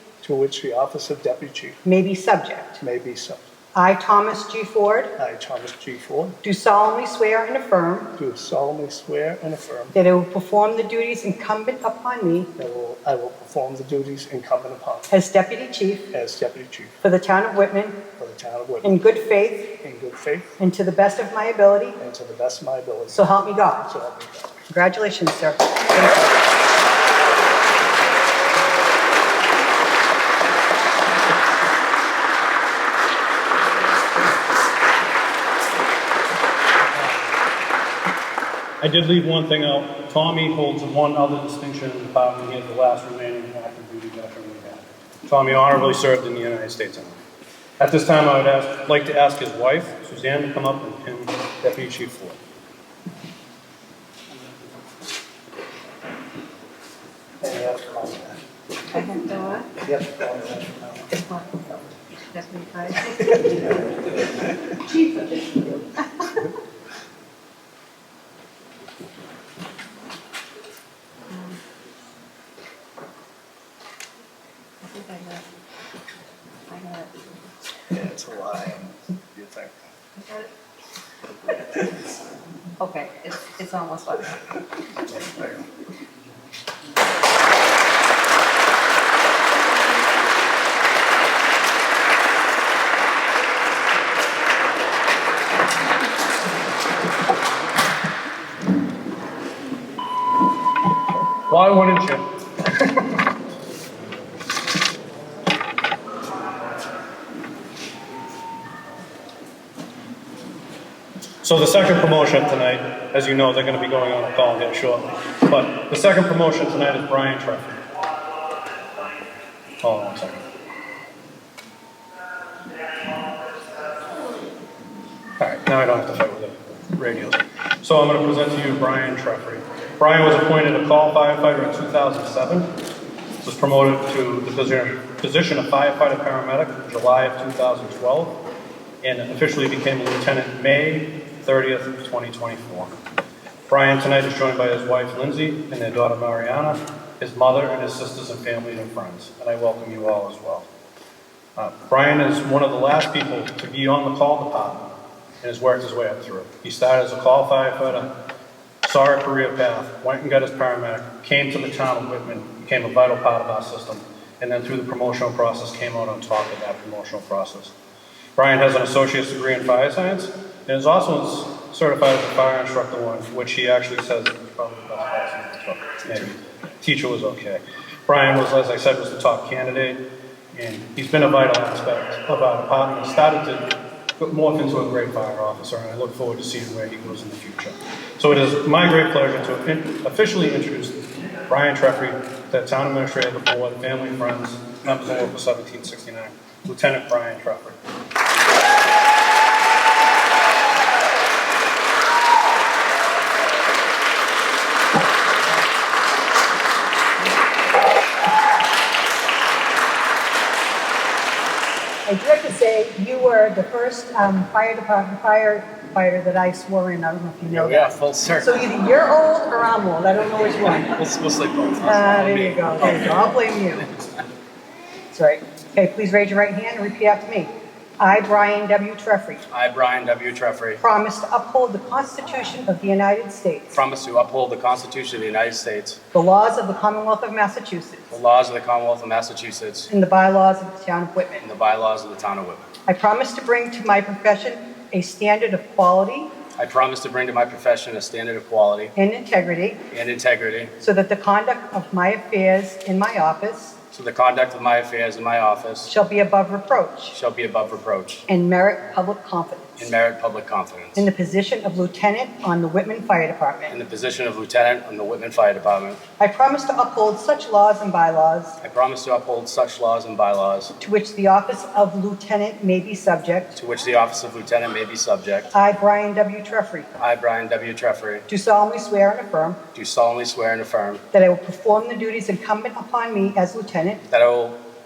to which the office of deputy chief may be subject. may be subject. I, Thomas G. Ford, I, Thomas G. Ford, do solemnly swear and affirm do solemnly swear and affirm that I will perform the duties incumbent upon me that I will- I will perform the duties incumbent upon me as Deputy Chief as deputy chief for the town of Whitman for the town of Woodbury in good faith in good faith and to the best of my ability, and to the best of my ability. so help me God. So help me God. Congratulations, sir. Thank you. I did leave one thing out. Tommy holds one other distinction in the department. He is the last remaining active duty veteran we have. Tommy honorably served in the United States Army. At this time, I would ask, like to ask his wife, Suzanne, to come up and pin Deputy Chief Ford. And that's all that. I have no one. Yep, all that from now on. That's me, guys. I think I got, I got it. Yeah, it's a lie. You think? You got it? Okay, it's, it's almost like. Why wouldn't you? So the second promotion tonight, as you know, they're gonna be going on a call here shortly. But the second promotion tonight is Brian Oh, Treffy. Hold on one second. Alright, now I don't have to fight with the radios. So I'm gonna present to you Brian Treffry. Brian was appointed a call firefighter in 2007. Was promoted to the posi- position of firefighter paramedic in July of 2012. And officially became a lieutenant May 30th, of 2024. Brian tonight is joined by his wife Lindsay and their daughter Mariana, his mother and his sisters and family and friends. And I welcome you all as well. Uh, Brian is one of the last people to be on the call department and has worked his way up through. He started as a call firefighter, saw a career path, went and got his paramedic, came to the town of Whitman, became a vital part of our system, and then through the promotional process came out on top of that promotional process. Brian has an associate's degree in fire science and is also certified as a fire instructor one, which he actually says is probably the best fire instructor. Maybe. Teacher was okay. Brian was, as I said, was the top candidate, and he's been a vital aspect of our department. He Started to morph into a great fire officer, and I look forward to seeing where he goes in the future. So it is my great pleasure to in- officially introduce Brian Treffry, the town administrator of the board, family, friends, members of Local 1769, Lieutenant Brian Treffry. I do have to say, you were the first um, fire department firefighter that I swore in. I don't know if you know Yeah, that. full So circle. either you're old or I'm old. I don't know which one. We'll, we'll sleep both. Ah, there you go. There you go. I'll blame you. That's right. Okay, please raise your right hand and repeat after me. I, Brian W. Treffry, I, Brian W. Treffery, promise to uphold the Constitution of the United States, promise to uphold the Constitution of the United States, the laws of the Commonwealth of the Massachusetts, laws of the Commonwealth of Massachusetts, and the bylaws of the town of Whitman. and the bylaws of the town of Whitman. I promise to bring to my profession a standard of quality I promise to bring to my profession a standard of quality and integrity and integrity so that the conduct of my affairs in my office so the conduct of my affairs in my office shall be above reproach shall be above reproach and merit public and confidence merit public confidence. in the position of lieutenant on the Whitman Fire In Department. the position of lieutenant on the Whitman Fire Department, I promise to uphold such laws and bylaws I promise to uphold such laws and bylaws to which the office of lieutenant may be subject. to which the office of lieutenant may be subject. I, Brian W. Treffry, I, Brian W. Treffery, do solemnly swear and affirm do solemnly swear and affirm that I will perform the duties incumbent upon me as lieutenant, that I will